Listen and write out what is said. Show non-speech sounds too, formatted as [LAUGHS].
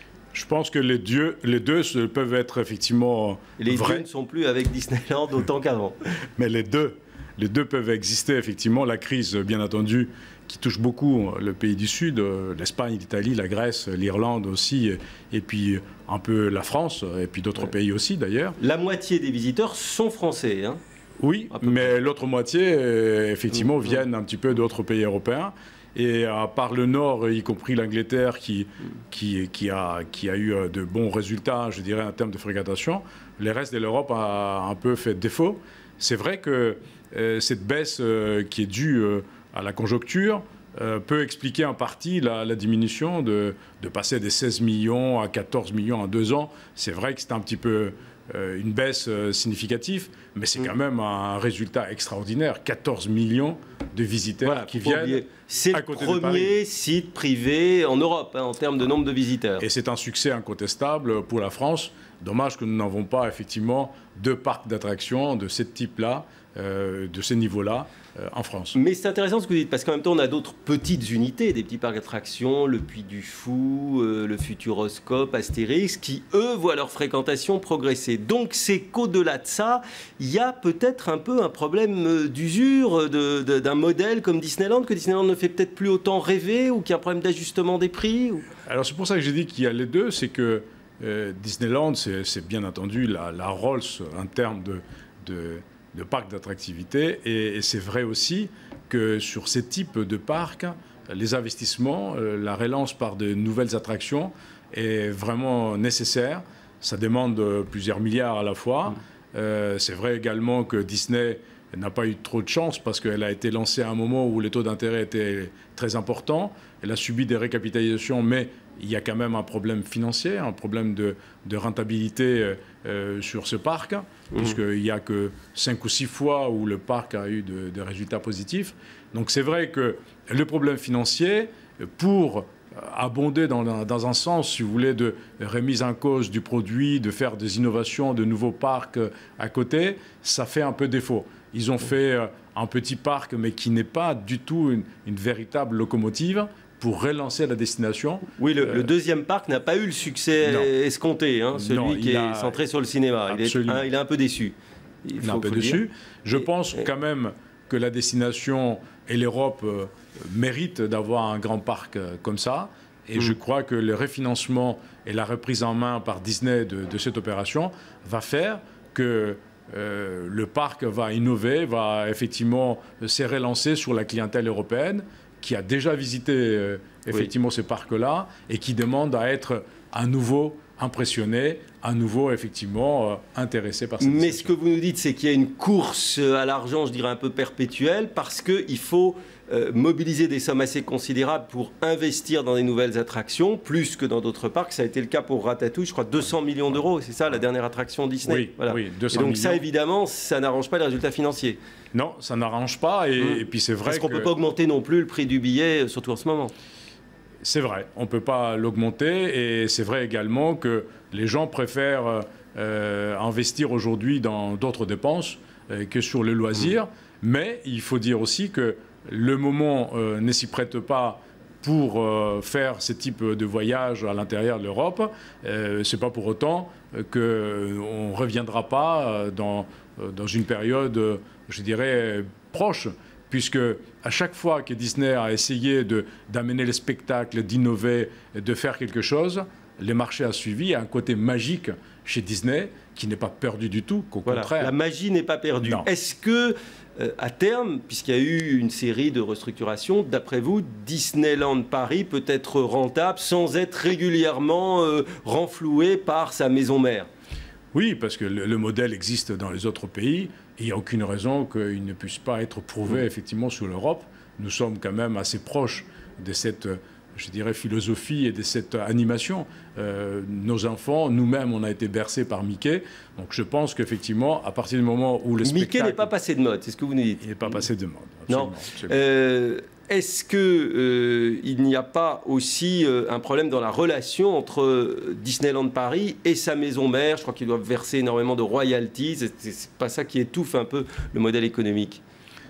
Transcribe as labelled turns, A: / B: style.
A: Je pense que les, dieux, les deux peuvent être effectivement
B: les
A: vrais.
B: dieux ne sont plus avec Disneyland autant qu'avant. [LAUGHS]
A: Mais les deux, les deux peuvent exister effectivement. La crise, bien entendu, qui touche beaucoup le pays du Sud, l'Espagne, l'Italie, la Grèce, l'Irlande aussi, et puis un peu la France, et puis d'autres ouais. pays aussi d'ailleurs.
B: La moitié des visiteurs sont français. Hein
A: oui, mais l'autre moitié, effectivement, mmh, viennent un petit peu d'autres pays européens. Et à part le Nord, y compris l'Angleterre, qui, qui, a, qui a eu de bons résultats, je dirais, en termes de fréquentation, le reste de l'Europe a un peu fait défaut. C'est vrai que euh, cette baisse euh, qui est due euh, à la conjoncture euh, peut expliquer en partie la, la diminution de, de, passer des 16 millions à 14 millions en deux ans. C'est vrai que c'est un petit peu euh, une baisse euh, significative, mais c'est quand même un résultat extraordinaire. 14 millions de visiteurs
B: voilà,
A: qui viennent.
B: C'est le premier site privé en Europe hein, en termes de nombre de visiteurs.
A: Et c'est un succès incontestable pour la France. Dommage que nous n'avons pas effectivement deux parcs d'attractions de ce type-là, euh, de ce niveau-là, euh, en France.
B: Mais c'est intéressant ce que vous dites, parce qu'en même temps, on a d'autres petites unités, des petits parcs d'attractions, le Puy du Fou, euh, le Futuroscope, Astérix, qui, eux, voient leur fréquentation progresser. Donc, c'est qu'au-delà de ça, il y a peut-être un peu un problème d'usure d'un de, de, modèle comme Disneyland, que Disneyland ne fait peut-être plus autant rêver, ou qu'il y a un problème d'ajustement des prix.
A: Alors, c'est pour ça que j'ai dit qu'il y a les deux, c'est que euh, Disneyland, c'est bien entendu la, Rolls en termes de, de, parc d'attractivité. Et, c'est vrai aussi que sur ces types de parcs, les investissements, euh, la relance par de nouvelles attractions est vraiment nécessaire. Ça demande plusieurs milliards à la fois. Mmh. Euh, c'est vrai également que Disney n'a pas eu trop de chance parce qu'elle a été lancée à un moment où les taux d'intérêt étaient très importants. Elle a subi des récapitalisations, mais il y a quand même un problème financier, un problème de, de rentabilité euh, sur ce parc, mmh. puisqu'il n'y a que 5 ou 6 fois où le parc a eu de, de résultats positifs. Donc c'est vrai que le problème financier, pour abonder dans, dans, un sens, si vous voulez, de remise en cause du produit, de faire des innovations, de nouveaux parcs à côté, ça fait un peu défaut. Ils ont fait un petit parc, mais qui n'est pas du tout une, une véritable locomotive pour relancer la destination.
B: Oui, le, euh, le deuxième parc n'a pas eu le succès non. escompté, hein, celui non, qui est a... centré sur le cinéma. Il est, un, il est, un, peu déçu.
A: Il, il est un peu déçu. Je pense et... quand même que la destination et l'Europe euh, méritent d'avoir un grand parc euh, comme ça. Et mmh. je crois que le refinancement et la reprise en main par Disney de, de cette opération va faire que euh, le parc va innover, va effectivement se relancer sur la clientèle européenne qui a déjà visité euh, effectivement oui. ces parcs-là et qui demande à être à nouveau impressionné, à nouveau effectivement euh, intéressé par cette
B: Mais ce que vous nous dites, c'est qu'il y a une course à l'argent, je dirais un peu perpétuelle, parce qu'il faut euh, mobiliser des sommes assez considérables pour investir dans des nouvelles attractions, plus que dans d'autres parcs. Ça a été le cas pour Ratatouille, je crois 200 millions d'euros, c'est ça la dernière attraction Disney
A: Oui, voilà. oui 200
B: et donc
A: millions.
B: ça, évidemment, ça n'arrange pas les résultats financiers.
A: Non, ça n'arrange pas, et, mmh. et puis c'est vrai
B: Parce qu'on ne peut pas augmenter non plus le prix du billet, surtout en ce moment.
A: C'est vrai, on ne peut pas l'augmenter, et c'est vrai également que les gens préfèrent euh, investir aujourd'hui dans d'autres dépenses euh, que sur le loisir, mmh. mais il faut dire aussi que le moment euh, ne s'y prête pas pour euh, faire ce type de voyage à l'intérieur de l'Europe. Euh, Ce n'est pas pour autant qu'on ne reviendra pas dans, dans, une période, je dirais, proche. Puisque à chaque fois que Disney a essayé d'amener le spectacle, d'innover, de faire quelque chose, les marchés ont suivi. Il y a un côté magique chez Disney qui n'est pas perdu du tout, qu'au
B: voilà,
A: contraire.
B: La magie n'est pas perdue. Est-ce que euh, à terme, puisqu'il y a eu une série de restructurations, d'après vous, Disneyland Paris peut être rentable sans être régulièrement euh, renfloué par sa maison mère?
A: Oui, parce que le, le, modèle existe dans les autres pays et il n'y a aucune raison qu'il ne puisse pas être prouvé mmh. effectivement sur l'Europe. Nous sommes quand même assez proches de cette je dirais, philosophie et de cette animation. Euh, nos enfants, nous-mêmes, on a été bercés par Mickey. Donc je pense qu'effectivement, à partir du moment où le
B: Mickey n'est pas passé de mode, c'est ce que vous nous dites
A: Il n'est pas passé de mode.
B: non. Euh, est-ce qu'il euh, n'y a pas aussi un problème dans la relation entre Disneyland Paris et sa maison mère? Je crois qu'ils doivent verser énormément de royalties. C'est pas ça qui étouffe un peu le modèle économique